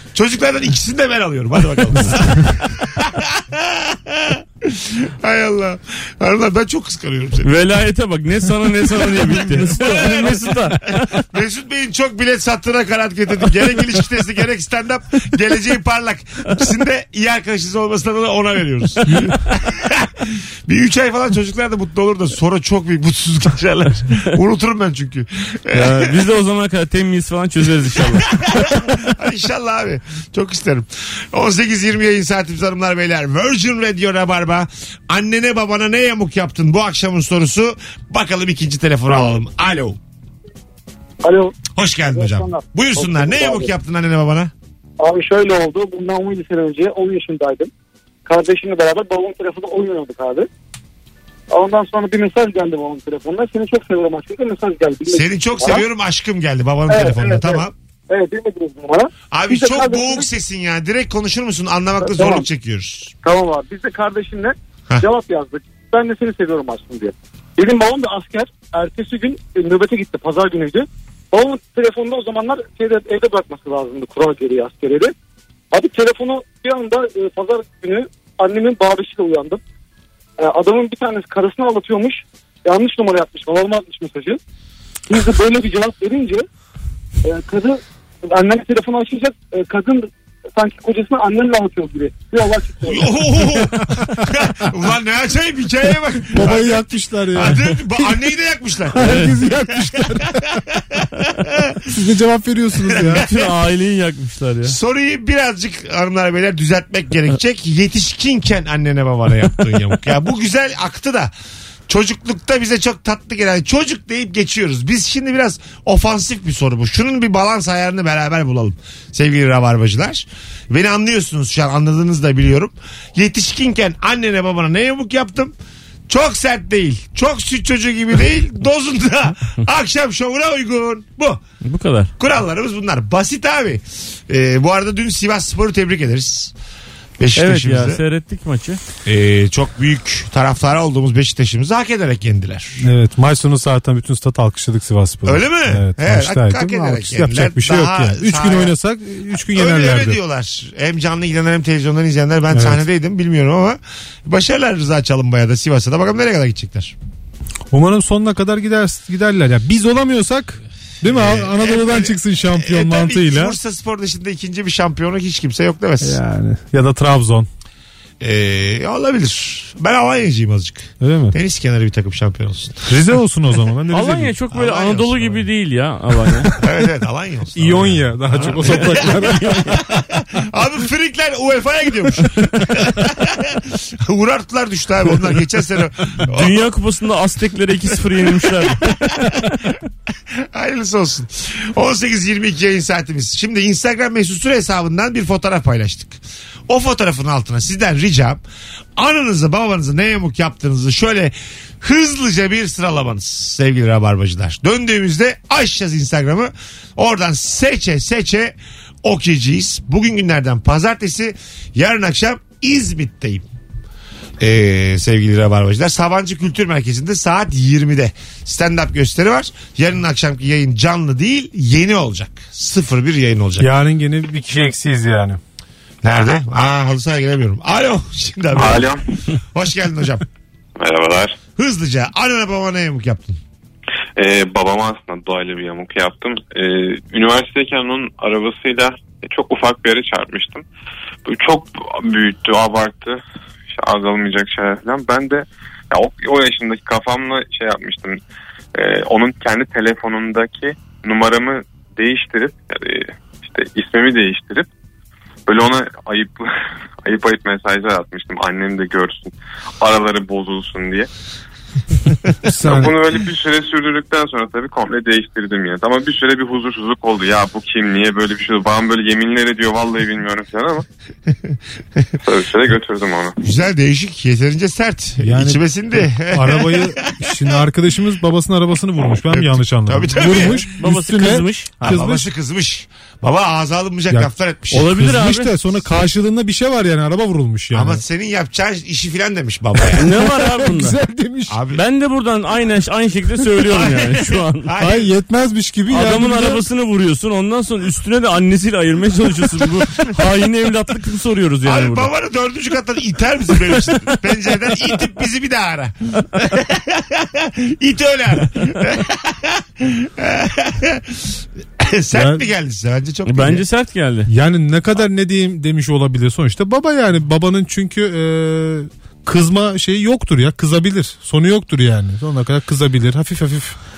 Çocuklardan ikisini de ben alıyorum. Hadi bakalım. Hay Allah. Arılar ben çok kıskanıyorum seni. Velayete bak ne sana ne sana diye bitti. Mesut'a, Mesut'a. Mesut Bey'in çok bilet sattığına kanaat getirdim. Gerek ilişki testi gerek stand-up. Geleceği parlak. İkisinde iyi arkadaşınız olmasına da ona veriyoruz. bir üç ay falan çocuklar da mutlu olur da sonra çok büyük mutsuz geçerler. Unuturum ben çünkü. Ya biz de o zamana kadar temiz falan çözeriz inşallah. İnşallah abi. Çok isterim. 18-20 yayın saatimiz hanımlar beyler. Virgin Radio Rabarba. Annene babana ne yamuk yaptın bu akşamın sorusu. Bakalım ikinci telefonu alalım. Alo. Alo. Hoş geldin İyi hocam. akşamlar. Hoş Buyursunlar. bulduk Ne abi. yamuk yaptın annene babana? Abi şöyle oldu. Bundan 17 sene önce 10 yaşındaydım. Kardeşimle beraber babamın telefonunda oyun oynadık abi. Ondan sonra bir mesaj geldi babamın telefonuna. Seni çok seviyorum aşkım diye mesaj geldi. Bilmediniz Seni çok mi? seviyorum aşkım geldi babanın Evet, telefonuna. evet, tamam. Evet bilmediniz mi bana? Abi Biz de çok kardeşimle- boğuk sesin ya. Direkt konuşur musun? Anlamakta Evet, tamam. zorluk çekiyoruz. Tamam abi. Biz de kardeşimle Heh. cevap yazdık. Ben de seni seviyorum aşkım diye. Benim babam da asker. Ertesi gün e, nöbete gitti. Pazar günüydü. Babamın telefonunda o zamanlar şeyde, evde bırakması lazımdı. Kural gereği askerleri. Abi telefonu bir anda e, pazar günü annemin bağırışıyla uyandım. E, adamın bir tanesi karısını anlatıyormuş. Yanlış numara yapmış. Babama atmış mesajı. Biz de böyle bir cevap verince e, kadın annem telefonu açacak. E, kadın sanki kocasını annemle anlatıyor gibi. Bir olay çıktı. Oo! Ulan ne acayip hikayeye bak. Babayı yakmışlar ya. Adı, anneyi de yakmışlar. Herkesi yakmışlar. Siz de cevap veriyorsunuz ya. Bütün aileyi yakmışlar ya. Soruyu birazcık hanımlar beyler düzeltmek gerekecek. Yetişkinken annene babana yaptığın yamuk. Ya bu güzel aktı da çocuklukta bize çok tatlı gelen çocuk deyip geçiyoruz. Biz şimdi biraz ofansif bir soru bu. Şunun bir balans ayarını beraber bulalım sevgili rabarbacılar. Beni anlıyorsunuz şu an anladığınızı da biliyorum. Yetişkinken annene babana ne yamuk yaptım? Çok sert değil. Çok süt çocuğu gibi değil. Dozunda. Akşam şovuna uygun. Bu. Bu kadar. Kurallarımız bunlar. Basit abi. Ee, bu arada dün Sivas Spor'u tebrik ederiz. Evet ya Beşiktaş'ımızı. seyrettik maçı. Ee, çok büyük taraftarı olduğumuz Beşiktaş'ımızı hak ederek yendiler. Evet maç sonu zaten bütün stat alkışladık Sivasspor'u. Öyle mi? Evet, Evet, maçtaydı. hak- hak ederek Alkış yendiler. yapacak bir şey yok Daha yani. Üç gün sahaya- oynasak üç gün Öyle, öyle yenerlerdi. diyorlar. Hem canlı izleyenler hem televizyondan izleyenler. Ben Evet. sahnedeydim bilmiyorum ama başarılar Rıza Çalınbay'a da Sivas'a da bakalım nereye kadar gidecekler. Umarım sonuna kadar gider, giderler. Ya biz olamıyorsak değil mi? Anadolu'dan evet. çıksın şampiyon E, tabii mantığıyla. Bursa Spor dışında ikinci bir şampiyonu hiç kimse yok demesin. Yani ya da Trabzon. Ee, olabilir. Ben Alanya'cıyım azıcık. Öyle mi? Deniz kenarı bir takım şampiyon olsun. Rize olsun o zaman. Ben de Rize'liyim. Alanya çok böyle Alanya Anadolu olsun, gibi Alanya. değil ya Alanya. evet evet Alanya olsun. İonya daha çok o topraklar. Abi Frikler UEFA'ya gidiyormuş. Urartular düştü abi onlar geçen sene. Dünya Kupası'nda Azteklere 2-0 yenilmişler. Hayırlısı olsun. 18-22 yayın saatimiz. Şimdi Instagram mesut süre hesabından bir fotoğraf paylaştık. O fotoğrafın altına sizden ricam ananızı babanızı ne yamuk yaptığınızı şöyle hızlıca bir sıralamanız sevgili rabarbacılar. Döndüğümüzde açacağız Instagram'ı. Oradan seçe seçe okuyacağız. Bugün günlerden pazartesi yarın akşam İzmit'teyim ee, sevgili Rabarbacılar. Sabancı Kültür Merkezi'nde saat 20'de stand-up gösteri var. Yarın akşamki yayın canlı değil yeni olacak. 01 yayın olacak. Yarın gene bir kişi eksiyiz yani. Nerede? Aa halı sahaya gelemiyorum. Alo. Şimdi abi. Alo. Hoş geldin hocam. Merhabalar. Hızlıca anana babana yamuk yaptın. Ee, babama aslında doğayla bir yamuk yaptım. Ee, üniversiteyken onun arabasıyla çok ufak bir yere çarpmıştım. Bu çok büyüttü, abarttı. İşte az olmayacak şeyler falan. Ben de ya o, o yaşındaki kafamla şey yapmıştım. Ee, onun kendi telefonundaki numaramı değiştirip e, işte ismimi değiştirip böyle ona ayıp ayıp ayıp mesajlar atmıştım. Annem de görsün. Araları bozulsun diye. Bir Ya saniye. bunu böyle bir süre sürdürdükten sonra tabii komple değiştirdim ya. Ama bir süre bir huzursuzluk oldu. Ya bu kim niye böyle bir şey oldu? Bana böyle yeminler ediyor vallahi bilmiyorum falan ama. Sonra bir süre götürdüm onu. Güzel değişik yeterince sert. Yani- İçime sindi. Arabayı şimdi arkadaşımız babasının arabasını vurmuş. Ben mi yanlış anladım? Tabii, tabii. Vurmuş. Babası üstüne kızmış. Ha, kızmış. Babası kızmış. Baba ağza alınmayacak Ya, laflar etmiş. Olabilir kızmış abi. da sonra karşılığında bir şey var yani araba vurulmuş yani. Ama senin yapacağın işi filan demiş baba ya. Ne var abi bunda? Güzel demiş. Abi Ben de buradan aynı aynı şekilde söylüyorum yani şu an. hayır. Ay yetmezmiş gibi Adamın yani. arabasını vuruyorsun ondan sonra üstüne de annesiyle ayırmaya çalışıyorsun. Bu hain evlatlık mı soruyoruz yani Abi burada? babanı dördüncü kattan iter misin benim için? Pencereden itip bizi bir daha ara. İt öyle ara. Sert Ben- mi geldi size? Bence çok Bence iyi. sert geldi. Yani ne kadar ne diyeyim demiş olabilir sonuçta. Baba yani babanın çünkü e, kızma şeyi yoktur ya kızabilir. Sonu yoktur yani. Sonuna kadar kızabilir. Hafif hafif